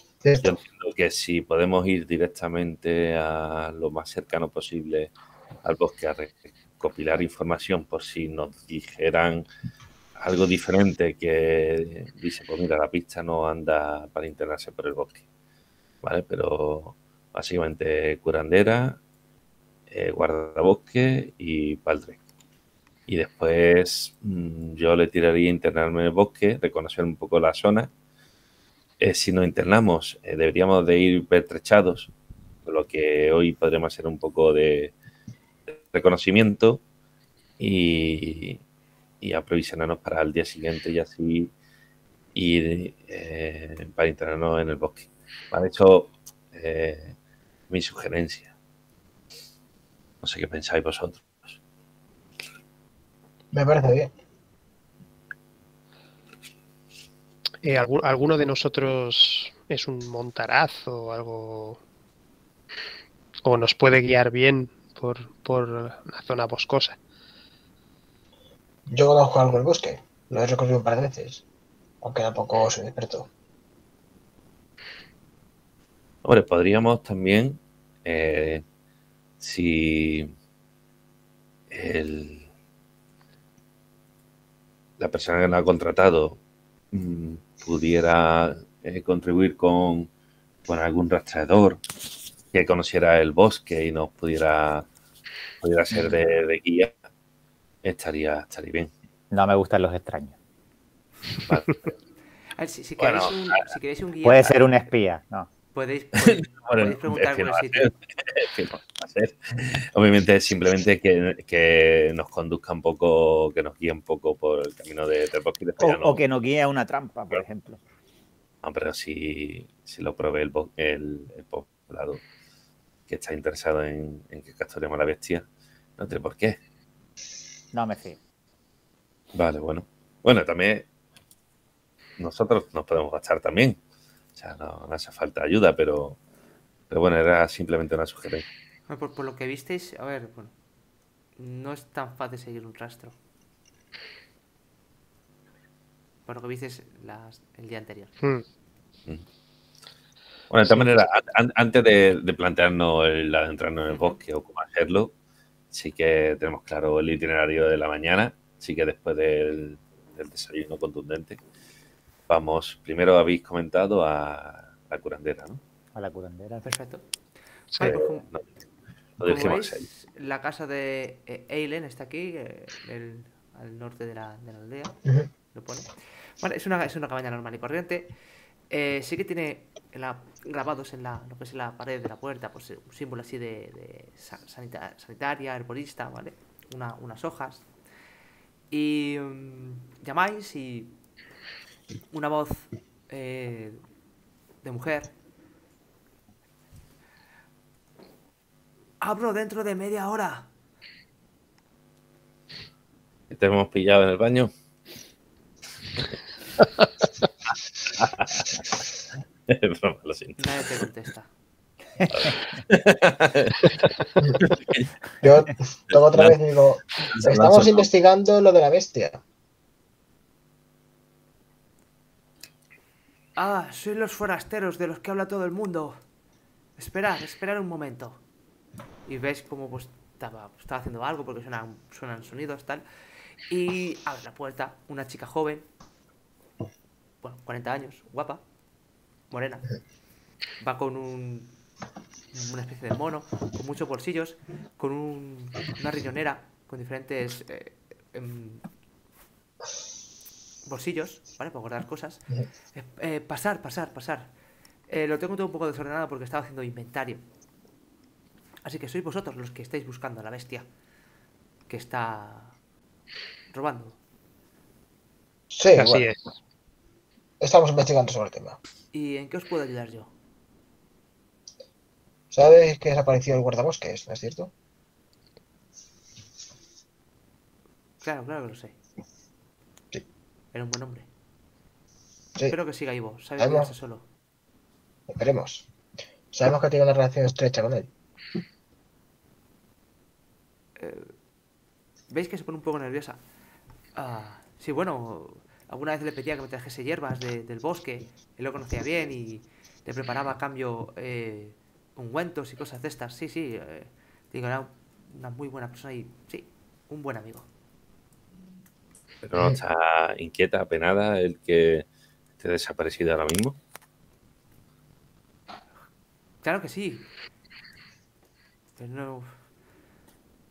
Yo entiendo que si podemos ir directamente a lo más cercano posible al bosque a recopilar información por si nos dijeran algo diferente que dice, pues mira, la pista no anda para internarse por el bosque. ¿Vale? Pero básicamente curandera, eh, guardabosque y paldre. Y después mm, yo le tiraría a internarme en el bosque, reconocer un poco la zona eh, si nos internamos, eh, deberíamos de ir pertrechados, por lo que hoy podremos hacer un poco de reconocimiento y, y aprovisionarnos para el día siguiente y así ir eh, para internarnos en el bosque. Vale, eso mi sugerencia. No sé qué pensáis vosotros. Me parece bien. Eh, ¿algu- ¿Alguno de nosotros es un montarazo o algo? ¿O nos puede guiar bien por, por la zona boscosa? Yo conozco algo el bosque. Lo he recorrido un par de veces. Aunque tampoco soy experto. Hombre, podríamos también, eh, si el- la persona que nos ha contratado mm, pudiera eh, contribuir con, con algún rastreador que conociera el bosque y nos pudiera, pudiera ser de, de guía, estaría, estaría bien. No me gustan los extraños. Vale. A ver, si, si Bueno, queréis un, si queréis un guía, Puede ser un espía, no. Podéis, podéis, Bueno, podéis preguntar por no el va a sitio. que no. Obviamente simplemente que, que nos conduzca un poco, que nos guíe un poco por el camino de, después O, no. o que nos guíe a una trampa, por ejemplo. No, pero si, si lo provee el, el, el poblado que está interesado en, en que capturemos a la bestia, no tiene por qué. No me fío. Vale, bueno. Bueno, también nosotros nos podemos gastar también. O sea, no, no hace falta ayuda, pero, pero bueno, era simplemente una sugerencia. Bueno, Por, por lo que visteis, a ver, bueno, no es tan fácil seguir un rastro. Por lo que visteis las- el día anterior. Hmm. Bueno, de todas maneras, an- antes de, de plantearnos el adentrarnos en el bosque o cómo hacerlo, sí que tenemos claro el itinerario de la mañana, sí que después del, del desayuno contundente, vamos, primero habéis comentado a la curandera, ¿no? A la curandera. Perfecto. Sí. Vale, pues como, No, lo a la casa de eh, Eileen está aquí, eh, el- al norte de la, de la aldea. Lo pone. Vale, es una, es una cabaña normal y corriente. Eh, sí que tiene la- grabados en la, lo que es la pared de la puerta, pues un símbolo así de, de sa- sanita- sanitaria, herborista, ¿vale? Una- unas hojas. Y mm, llamáis y una voz eh, de mujer. Abro dentro de media hora. ¿Te hemos pillado en el baño? Es broma, lo siento. Nadie te contesta. Yo tomo otra vez y digo, estamos investigando lo de la bestia. Ah, sois los forasteros de los que habla todo el mundo. Esperad, esperad un momento. Y ves como pues estaba, estaba haciendo algo porque suenan, suenan sonidos, tal. Y abre la puerta una chica joven. Bueno, 40 años, guapa, morena. Va con un, una especie de mono, con muchos bolsillos, con un- una riñonera, con diferentes eh, em, bolsillos, ¿vale? Para guardar cosas. Eh, eh, pasar, pasar, pasar. Eh, lo tengo todo un poco desordenado porque estaba haciendo inventario. Así que sois vosotros los que estáis buscando a la bestia que está robando. Sí, Así bueno, es. estamos investigando sobre el tema. ¿Y en qué os puedo ayudar yo? ¿Sabes que desapareció el guardabosques? ¿No es cierto? Claro, claro que lo sé. Era un buen hombre. Sí, Espero que siga vivo. Sabe cuidarse solo. esperemos. Sabemos que tiene una relación estrecha con él. Eh, ¿Veis que se pone un poco nerviosa? Ah, sí, bueno, alguna vez le pedía que me trajese hierbas de- del bosque. Él lo conocía bien y le preparaba a cambio eh, ungüentos y cosas de estas. Sí, sí. eh, digo, era una muy buena persona y sí, un buen amigo. Pero no está inquieta, apenada el que esté desaparecido ahora mismo. Claro que sí. Pero no.